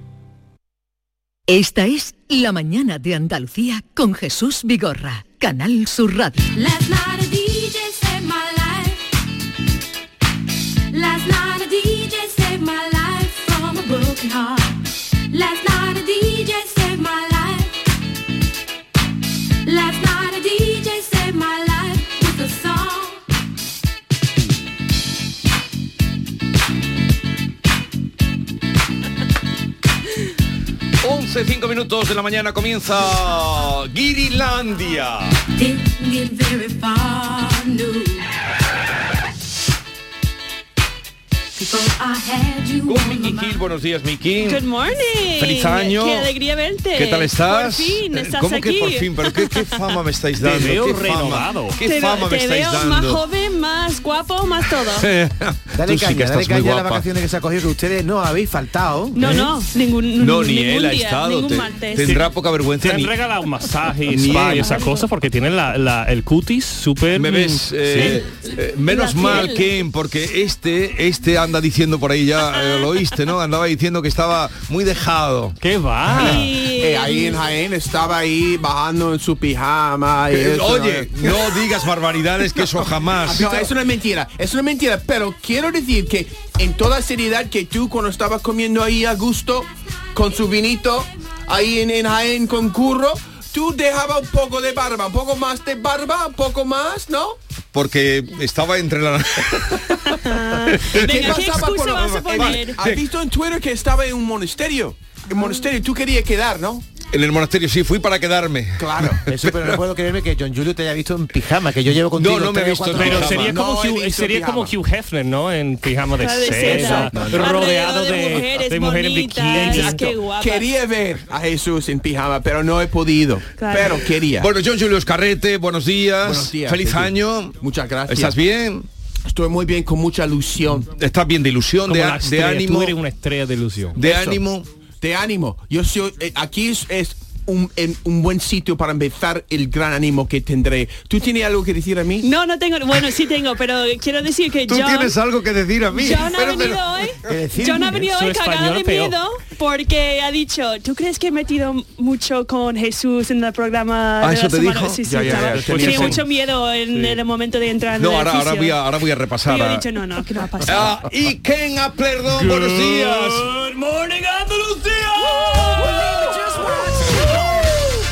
Esta es La mañana de Andalucía con Jesús Vigorra, Canal Sur Radio. Last night a DJ saved my life. Last night a DJ saved my life from a broken heart. Last night a DJ saved my life. Last night a DJ saved my life with a song. Once, cinco minutos de la mañana comienza Girilandia. Didn't get very far, no. Before I had you Con Miki Gil, buenos días Miki. Good morning. Feliz año. Qué alegría verte. ¿Qué tal estás? Por fin Eh, estás ¿Cómo aquí. que por fin? Pero qué, qué fama me estáis dando. veo qué fama, renovado. Qué te fama veo, me te estáis veo dando. más joven, más guapo, más todo. Dale Tú sí caña, que dale estás muy caña a las guapa. vacaciones que se ha cogido, que ustedes no habéis faltado. ¿Eh? No, no, ningún ¿Eh? No, ningún ni él ha día, estado. ningún te- martes. tendrá poca Te vergüenza. han Ni, regalado un masaje, Ni spa y él. esas cosas porque tienen la, la- el cutis súper... me ves mm, eh, eh, menos La mal piel. que porque este este anda diciendo por ahí ya eh, lo oíste no andaba diciendo que estaba muy dejado sí. ¿Qué Ah. va? Y- Eh, ahí en Jaén estaba ahí bajando en su pijama. y eso, Eh, eh. Ah, oye no digas barbaridades que eso jamás No, es una mentira, es una mentira, pero quiero decir que en toda seriedad que tú cuando estabas comiendo ahí a gusto, con su vinito, ahí en, en Jaén con curro, tú dejabas un poco de barba, un poco más de barba, un poco más, ¿no? porque estaba entre la Ah. Venga, ¿qué pasaba con excusa la vas a barba? poner? ¿Has visto en Twitter que estaba en un monasterio? En monasterio, tú querías quedar, ¿no? en el monasterio sí fui para quedarme Claro. Eso, pero no puedo creerme que John Julio te haya visto en pijama, que yo llevo contigo. No, no me he tres o visto cuatro en Pero Pijama. programas. sería, No como, he Hugh, visto sería como pijama. Hugh Hefner, ¿no? En pijama de Ah, de seda. seda, No, no. rodeado de, Alrededor de mujeres de mujeres en bonitas, bikini. qué guapa. Quería ver a Jesús en pijama, pero no he podido. Claro. Pero quería. Bueno, John Julio Escarrete, buenos días. Buenos días, Feliz Jesús. año. Muchas gracias. ¿Estás bien? Estoy muy bien, con mucha ilusión. ¿Estás bien de ilusión, Como de, la a- de estrella, ánimo? Tú eres una estrella de ilusión. De Eso. ánimo. Te ánimo. Yo soy, eh, aquí es, es un, en- un buen sitio para empezar el gran ánimo que tendré. ¿Tú tienes algo que decir a mí? No, no tengo. Bueno, sí tengo, pero quiero decir que John. algo que decir a John ha Pero- venido pero- hoy, John ha venido Su hoy cagado de español peor. miedo porque ha dicho, ¿tú crees que he metido mucho con Jesús en el programa Ah, de ¿eso la te semana? dijo? Sí, sí, Ya, ya, ya, estaba- tenía tenía razón. mucho miedo en el momento de entrar en No, el ahora, ahora edificio. voy a, ahora voy a repasar. Y yo he a- dicho, no, no, que no ha pasado. Ah, y Ken Aplerdo, buenos días. Good morning, Andalucía.